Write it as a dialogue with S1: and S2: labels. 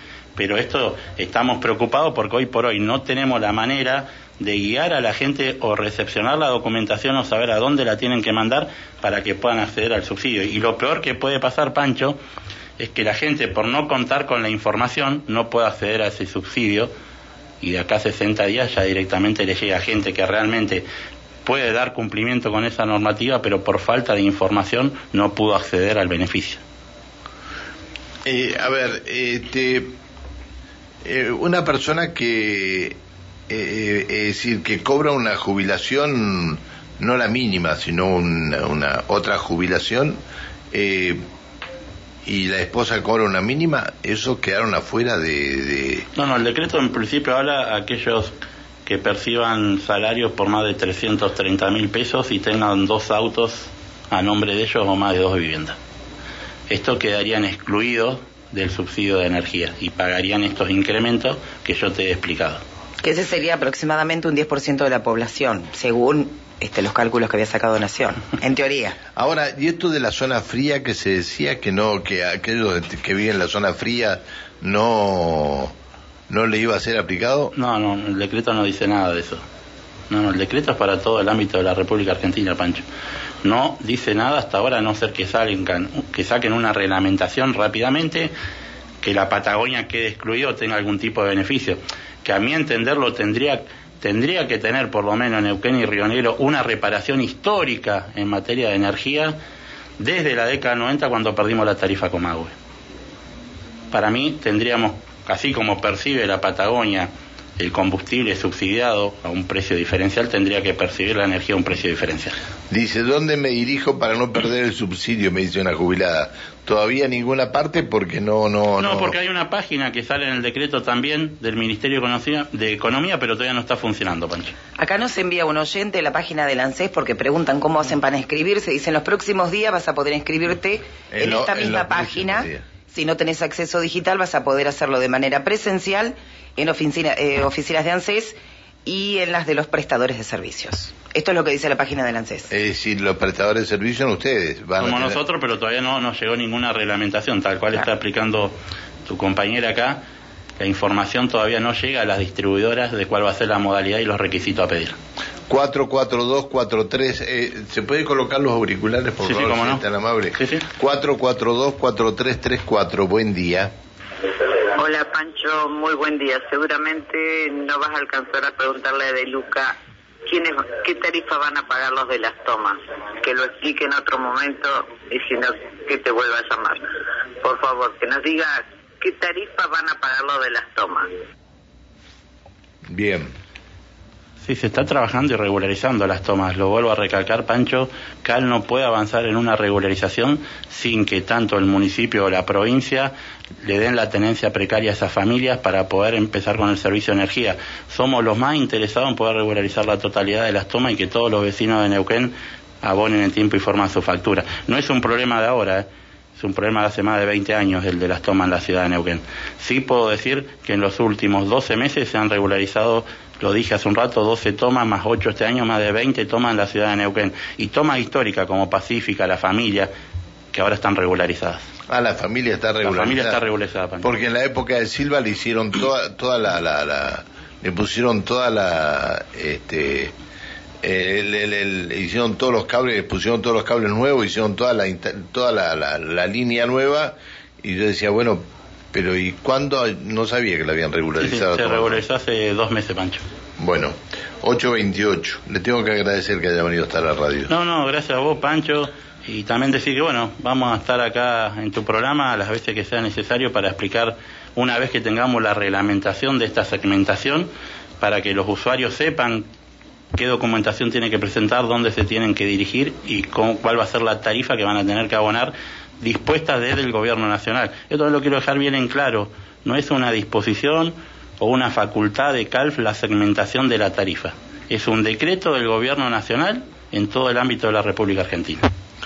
S1: pero esto estamos preocupados porque hoy por hoy no tenemos la manera de guiar a la gente o recepcionar la documentación o saber a dónde la tienen que mandar para que puedan acceder al subsidio. Y lo peor que puede pasar, Pancho, es que la gente, por no contar con la información, no puede acceder a ese subsidio y de acá a 60 días ya directamente le llega gente que realmente puede dar cumplimiento con esa normativa, pero por falta de información no pudo acceder al beneficio.
S2: Eh, a ver, este, eh, una persona que, eh, es decir, que cobra una jubilación, no la mínima, sino una, una otra jubilación, eh, y la esposa cobra una mínima, eso quedaron afuera de,
S1: No, no, el decreto en principio habla aquellos que perciban salarios por más de 330 mil pesos y tengan dos autos a nombre de ellos o más de dos viviendas. Esto quedarían excluidos del subsidio de energía y pagarían estos incrementos que yo te he explicado.
S3: Que ese sería aproximadamente un 10% de la población, según este, los cálculos que había sacado Nación, en teoría.
S2: Ahora, y esto de la zona fría que se decía que no, que aquellos que viven en la zona fría no, no le iba a ser aplicado.
S1: No, no, el decreto no dice nada de eso. No, no, el decreto es para todo el ámbito de la República Argentina, Pancho. No dice nada hasta ahora, a no ser que, salgan, que saquen una reglamentación rápidamente, que la Patagonia quede excluido o tenga algún tipo de beneficio. Que a mi entenderlo tendría tendría que tener por lo menos en Neuquén y Río Negro una reparación histórica en materia de energía desde la década 90 cuando perdimos la tarifa Comagüe. Para mí tendríamos, así como percibe la Patagonia el combustible subsidiado a un precio diferencial, tendría que percibir la energía a un precio diferencial.
S2: Dice, ¿dónde me dirijo para no perder el subsidio? Me dice una jubilada. Todavía ninguna parte porque no, no,
S1: no. No, porque hay una página que sale en el decreto también del Ministerio de Economía, pero todavía no está funcionando, Pancho.
S3: Acá nos envía un oyente la página del ANSES porque preguntan cómo hacen para inscribirse. Dicen, los próximos días vas a poder inscribirte en, esta misma página. Si no tenés acceso digital, vas a poder hacerlo de manera presencial en eh, oficinas de ANSES y en las de los prestadores de servicios. Esto es lo que dice la página del ANSES.
S2: Es decir, los prestadores de servicios son ustedes.
S1: Como nosotros, pero todavía no nos llegó ninguna reglamentación, tal cual está aplicando tu compañera acá. La información todavía no llega a las distribuidoras de cuál va a ser la modalidad y los requisitos a pedir.
S2: 44243, eh, ¿se puede colocar los auriculares, por favor,
S1: si no.
S2: tan amable? Sí, sí. 4424334, buen día.
S4: Hola Pancho, muy buen día. Seguramente no vas a alcanzar a preguntarle a De Luca quiénes, qué tarifa van a pagar los de las tomas. Que lo explique en otro momento y si no, que te vuelva a llamar. Por favor, que nos diga qué tarifa van a pagar los de las tomas.
S2: Bien.
S1: Sí, se está trabajando y regularizando las tomas. Lo vuelvo a recalcar, Pancho. CAL no puede avanzar en una regularización sin que tanto el municipio o la provincia le den la tenencia precaria a esas familias para poder empezar con el servicio de energía. Somos los más interesados en poder regularizar la totalidad de las tomas y que todos los vecinos de Neuquén abonen en tiempo y forma su factura. No es un problema de ahora, ¿eh? es un problema de hace más de 20 años el de las tomas en la ciudad de Neuquén. Sí puedo decir que en los últimos 12 meses se han regularizado lo dije hace un rato, 12 tomas más 8 este año, más de 20 tomas en la ciudad de Neuquén. Y tomas históricas como Pacífica, La Familia, que ahora están regularizadas.
S2: Ah, la familia está regularizada.
S1: La familia está regularizada. Pancho.
S2: Porque en la época de Silva le hicieron toda, toda la, la, la- le pusieron toda la, este, el, el- el- hicieron todos los cables, pusieron todos los cables nuevos, hicieron toda la, toda la, la, la línea nueva, y yo decía, bueno, pero ¿y cuándo? No sabía que la habían
S1: Sí, sí,
S2: regularizado.
S1: se regularizó hace dos meses, Pancho.
S2: Bueno, 8.28. Le tengo que agradecer que haya venido hasta la radio.
S1: No, no, gracias a vos, Pancho. Y también decir que, bueno, vamos a estar acá en tu programa a las veces que sea necesario para explicar, una vez que tengamos la reglamentación de esta segmentación, para que los usuarios sepan qué documentación tienen que presentar, dónde se tienen que dirigir y cómo- cuál va a ser la tarifa que van a tener que abonar dispuesta desde el Gobierno Nacional. Esto lo quiero dejar bien en claro. No es una disposición o una facultad de CALF la segmentación de la tarifa. Es un decreto del Gobierno Nacional en todo el ámbito de la República Argentina.